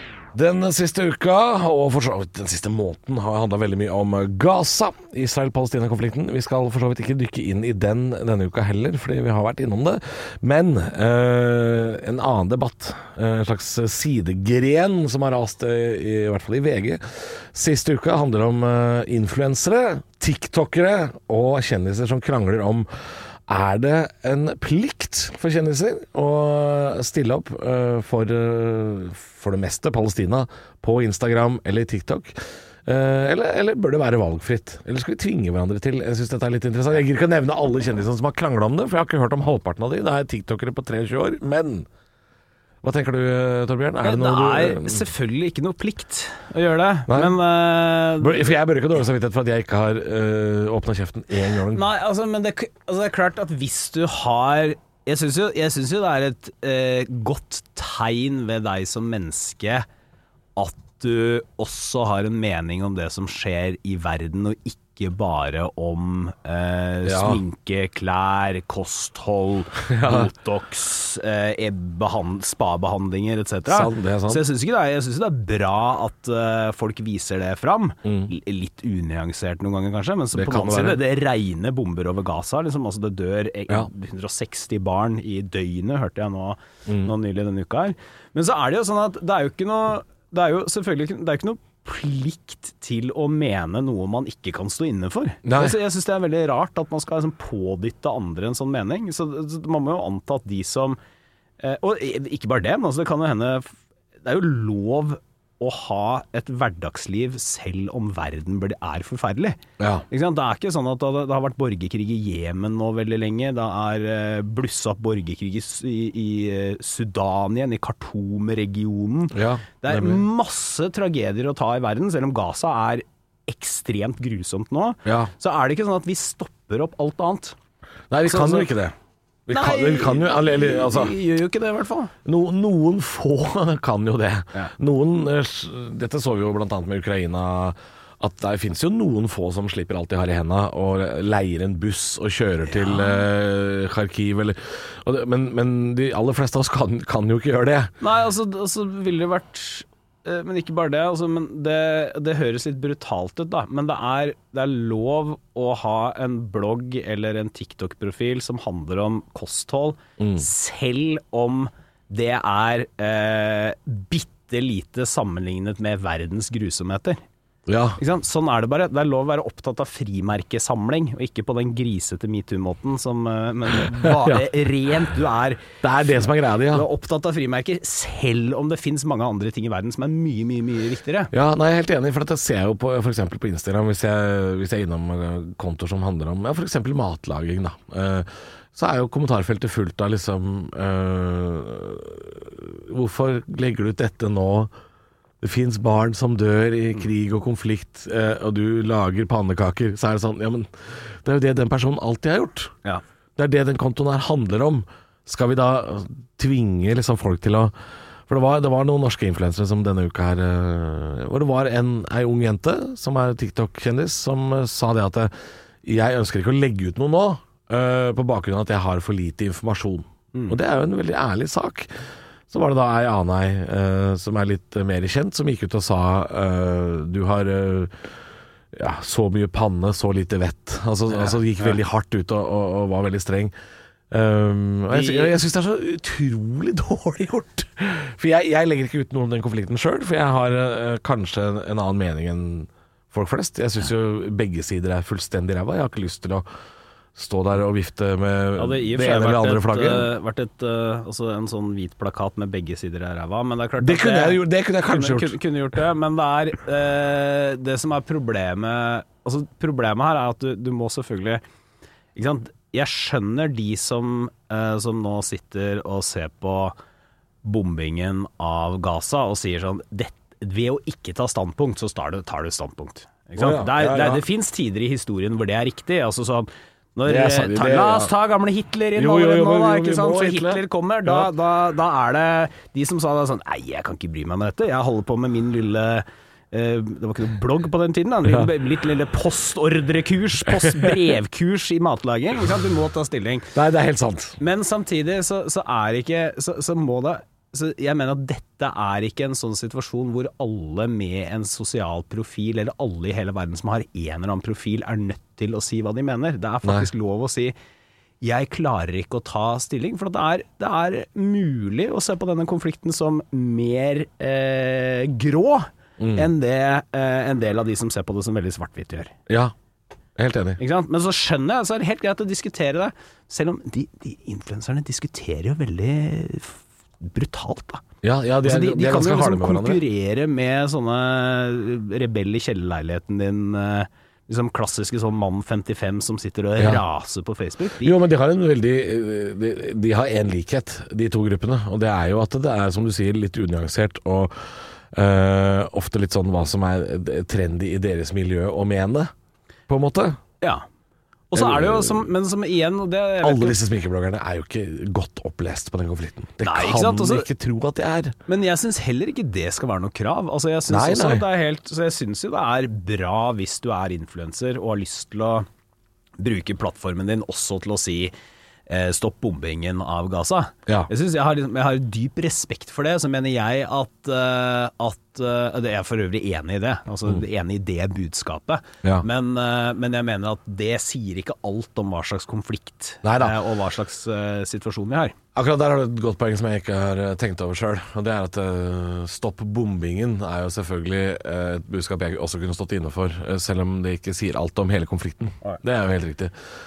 Den siste uka, og for så vidt den siste måneden, har handla veldig mye om Gaza. Israel-Palestina-konflikten. Vi skal for så vidt ikke dykke inn i den denne uka heller, fordi vi har vært innom det. Men eh, en annen debatt, eh, en slags sidegren som har rast, eh, i, i hvert fall i VG, siste uka handler om eh, influensere, tiktokere og kjendiser som krangler om er det en plikt for kjendiser å stille opp eh, for, eh, for det meste Palestina på Instagram eller TikTok? Eh, eller, eller bør det være valgfritt? Eller skal vi tvinge hverandre til Jeg synes dette er litt interessant. Jeg gir ikke å nevne alle kjendisene som har krangla om det, for jeg har ikke hørt om halvparten av de. Det er tiktokere på 23 år. Men hva tenker du, eh, Torbjørn? Er det det, noe er du selvfølgelig ikke noe plikt å gjøre det, Nei. men eh, Bør- For jeg bør ikke ha dårlig samvittighet for at jeg ikke har uh, åpna kjeften én gang. Nei, altså, men det, altså, det er klart at hvis du har Jeg syns jo, jeg synes jo det er et eh, godt tegn ved deg som menneske at du også har en mening om det som skjer i verden, og ikke ikke bare om eh, Ja. sminke, klær, kosthold, Botox, eh, e- behan- spabehandlinger etc. Sant, det er sant. Så jeg syns ikke det er, jeg synes det er bra at eh, folk viser det fram. L- Litt unyansert noen ganger kanskje, men så Mm. Det på kan den annen det side, være. det regner bomber over Gaza. Liksom, altså det dør eh, Ja. 160 barn i døgnet, hørte jeg nå, Mm. nå nylig denne uka her. Men så er det jo sånn at det er jo ikke noe Det er jo selvfølgelig ikke, det er ikke noe plikt til å mene noe man ikke kan stå inne for. Nei. Altså, jeg syns det er veldig rart at man skal liksom pådytte andre en sånn mening. Så, så man må jo anta at de som eh, Og ikke bare det, men altså, det kan jo hende Det er jo lov å ha et hverdagsliv selv om verden blir- er forferdelig. Ja. Ikke sant? Det er ikke sånn at det, det har vært borgerkrig i Jemen nå veldig lenge. Det er eh, blussa opp borgerkrig i, Su- i, i eh, Sudan igjen, i Khartoum-regionen. Ja, det er nemlig. masse tragedier å ta i verden, selv om Gaza er ekstremt grusomt nå. Ja. Så er det ikke sånn at vi stopper opp alt annet. Nei, vi Så- kan så- jo ikke det. Vi kan, vi kan jo eller- eller, altså, Vi gjør jo ikke det, i hvert fall. no, Noen få kan jo det. Ja. Noen eh, s- Dette så vi jo blant annet med Ukraina. At det finnes jo noen få som slipper alt de har i henda, og leier en buss og kjører til eh, Kharkiv eller og det, men, men de aller fleste av oss kan, kan jo ikke gjøre det. Nei, altså, altså ville det vært eh, Men ikke bare det. Altså, men det, det høres litt brutalt ut, da. Men det er, det er lov å ha en blogg eller en TikTok-profil som handler om kosthold, selv om det er eh, bitte lite sammenlignet med verdens grusomheter. Ja, Ikke sant? Sånn er det bare. Det er lov å være opptatt av frimerkesamling, og ikke på den grisete metoo-måten som eh, Men bare rent du er Det er det som er greia di, ja. du er opptatt av frimerker, selv om det finnes mange andre ting i verden som er mye, mye, mye viktigere. Ja, nei, jeg er helt enig, for dette ser jeg jo på f.eks. på Instagram, hvis jeg, hvis jeg er innom eh, kontoer som handler om ja, f.eks. matlaging, da. Eh, Så er jo kommentarfeltet fullt av liksom eh, Hvorfor legger du ut dette nå? Det fins barn som dør i krig og konflikt, eh, og du lager pannekaker. Så er det sånn Ja, men det er jo det den personen alltid har gjort. Ja. Det er det den kontoen her handler om. Skal vi da tvinge liksom folk til å For det var, det var noen norske influensere som denne uka her eh, Hvor det var en, ei ung jente som er TikTok-kjendis, som eh, sa det at eh, jeg ønsker ikke å legge ut noe nå eh, på bakgrunn av at jeg har for lite informasjon. Og det er jo en veldig ærlig sak. Så var det da ei annen ei eh, som er litt eh, mer kjent, som gikk ut og sa eh, du har eh, ja, så mye panne, så lite vett. Altså, altså gikk veldig hardt ut og, og, og var veldig streng. Um, og jeg, sy- jeg syns det er så utrolig dårlig gjort. For jeg, jeg legger ikke ut noe om den konflikten sjøl, for jeg har eh, kanskje en, en annen mening enn folk flest. Jeg syns jo begge sider er fullstendig ræva. Jeg har ikke lyst til å stå der og vifte med det, ene eller andre flagget. vært et, eh, altså en sånn hvit plakat med begge sider av ræva, men det er klart det, at kunne jeg, gjort- det kunne jeg kanskje kunne, gjort. Kunne gjort det, men det er eh, det som er problemet Altså Problemet her er at du, du må selvfølgelig Ikke sant? Jeg skjønner de som, eh, som nå sitter og ser på bombingen av Gaza og sier sånn «Dette- Ved å ikke ta standpunkt, så tar du, tar du standpunkt. Ikke sant? Å ja, det, er, ja, det, ja. er- det fins tider i historien hvor det er riktig. Altså sånn når, Det er sant, eh, ta, det- la ja. oss ta gamle Hitler inn Jo, jo, jo, allerede nå, da. jo, vi Ikke sant? må For Hitler. Hitler kommer, da, Ja. da, da er det de som sa det sånn Nei, jeg kan ikke bry meg med dette. Jeg holder på med min lille eh, det var ikke noe blogg på den tiden. Da. Min be- Litt lille postordrekurs, postbrevkurs i matlaging. Ikke sant? Du må ta stilling. Nei, det er helt sant. Men samtidig så, så er ikke så, så må det så Jeg mener at dette er ikke en sånn situasjon hvor alle med en sosial profil, eller alle i hele verden som har en eller annen profil, er nødt til å si hva de mener. Det er faktisk lov å si jeg klarer ikke å ta stilling, for det er, det er mulig å se på denne konflikten som mer eh, grå enn det eh, en del av de som ser på det som veldig svart-hvitt gjør. Ja, helt enig. Ikke sant? Men så skjønner jeg, så er det helt greit å diskutere det. Selv om de, de influenserne diskuterer jo veldig f- brutalt, da. Ja, ja de, er, Altså, de, de, de er kan jo ganske harde med liksom hverandre. konkurrere med sånne rebell i kjellerleiligheten din. eh, Liksom klassiske sånn mann 55 som sitter og Ja. raser på Facebook. De, Jo, men de har en veldig De, de har én likhet, de to gruppene. Og det er jo at det er, som du sier, litt unyansert og eh, ofte litt eh, sånn hva som er trendy i deres miljø å mene, på en måte. ja. Og så er det jo, som, men som igjen og det, jeg vet Alle ikke- disse sminkebloggerne er jo ikke godt opplest på den konflikten. Det Nei, ikke kan sant? Altså- du Også- ikke tro at de er. Men jeg syns heller ikke det skal være noe krav. Altså jeg Nei, synes også nei. at det er helt, så jeg syns jo det er bra hvis du er influenser og har lyst til å bruke plattformen din også til å si eh, stopp bombingen av Gaza. Ja. Jeg, synes jeg, har, liksom- jeg har dyp respekt for det. Så mener jeg at, eh, at eh, det- Jeg er for øvrig enig i det. Altså enig i det budskapet. Mm. Ja. Men, eh, men jeg mener at det sier ikke alt om hva slags konflikt Neida. eh, og hva slags eh, situasjon vi har. Akkurat der har du et godt poeng som jeg ikke har eh, tenkt over sjøl. Og det er at eh, stopp bombingen er jo selvfølgelig eh, et budskap jeg også kunne stått inne for. eh, selv om det ikke sier alt om hele konflikten. Det er jo helt riktig.